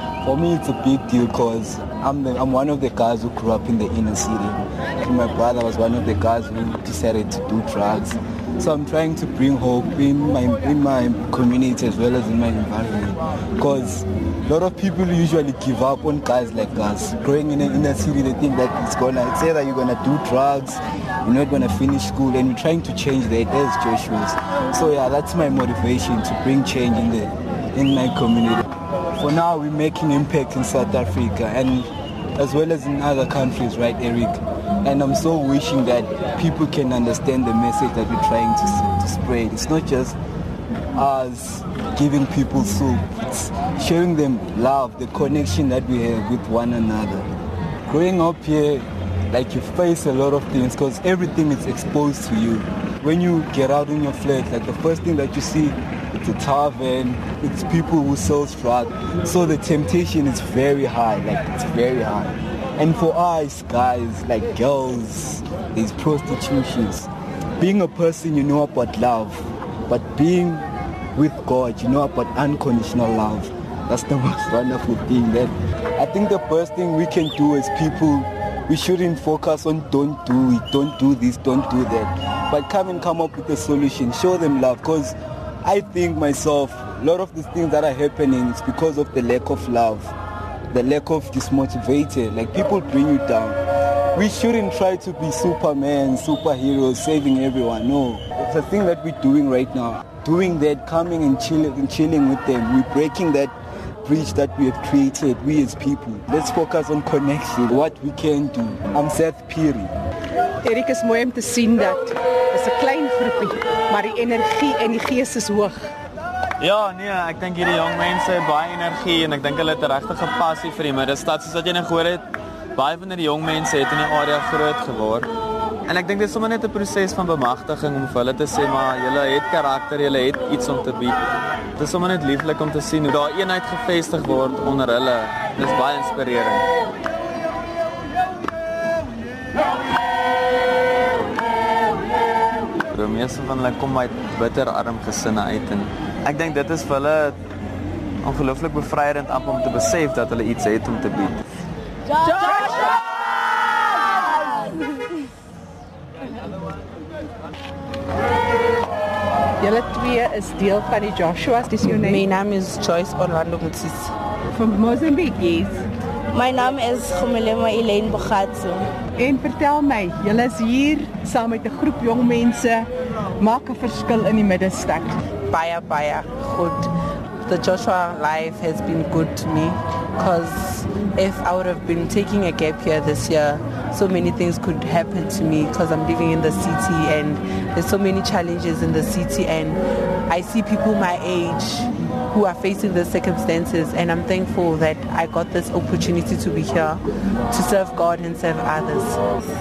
For me, it's a big deal because I'm the, I'm one of the guys who grew up in the inner city. And my brother was one of the guys who decided to do drugs. So I'm trying to bring hope in my in my community as well as in my environment. Because a lot of people usually give up on guys like us. Growing in an inner city, they think that it's gonna it's either you're gonna do drugs, you're not gonna finish school, and we're trying to change that as Joshua's. So yeah, that's my motivation to bring change in the in my community. For now, we're making impact in South Africa and as well as in other countries, right, Eric? And I'm so wishing that people can understand the message that we're trying to, to spread. It's not just us giving people soup, it's showing them love, the connection that we have with one another. Growing up here, like you face a lot of things because everything is exposed to you. When you get out in your flat, like the first thing that you see, it's a tavern, it's people who sell drugs. So the temptation is very high, like it's very high. And for us guys, like girls, there's prostitutions. Being a person, you know about love, but being with God, you know about unconditional love. That's the most wonderful thing. That I think the best thing we can do as people, we shouldn't focus on don't do it, don't do this, don't do that, but come and come up with a solution. Show them love, because I think myself, a lot of these things that are happening is because of the lack of love, the lack of dismotivated. Like people bring you down. We shouldn't try to be Superman, superheroes, saving everyone. No, it's a thing that we're doing right now. Doing that, coming and chilling, and chilling with them. We're breaking that bridge that we have created, we as people. Let's focus on connection, what we can do. I'm Seth Piri. Erik is mooi om te sien dat dis 'n klein groepie, maar die energie en die gees is hoog. Ja, nee, ek dink hierdie jong mense het baie energie en ek dink hulle het 'n regte passie vir die middestad soos wat jy net gehoor het. Baie van hierdie jong mense het in die area groot geword. En ek dink dit is sommer net 'n proses van bemagtiging om vir hulle te sê maar julle het karakter, julle het iets om te bied. Dit is sommer net lieflik om te sien hoe daar eenheid gevestig word onder hulle. Dit is baie inspirerend. Die meeste van hulle kom uit bitterarm gesinne uit en ek dink dit is vir hulle ongelooflik amper om te besef dat hulle iets het om te bied. Julle twee is deel van die Joshua's, dis jou My naam name is Joyce Orlando Mutsis. van Mozambique. Yes. My naam is Gumelema Elaine Bogatso. En vertel my, julle is hier saam met 'n groep jong mense, maak 'n verskil in die middestad. Baya Baya good. The Joshua life has been good to me because if I would have been taking a gap year this year, so many things could happen to me because I'm living in the city and there's so many challenges in the city and I see people my age who are facing the circumstances and I'm thankful that I got this opportunity to be here to serve God and serve others.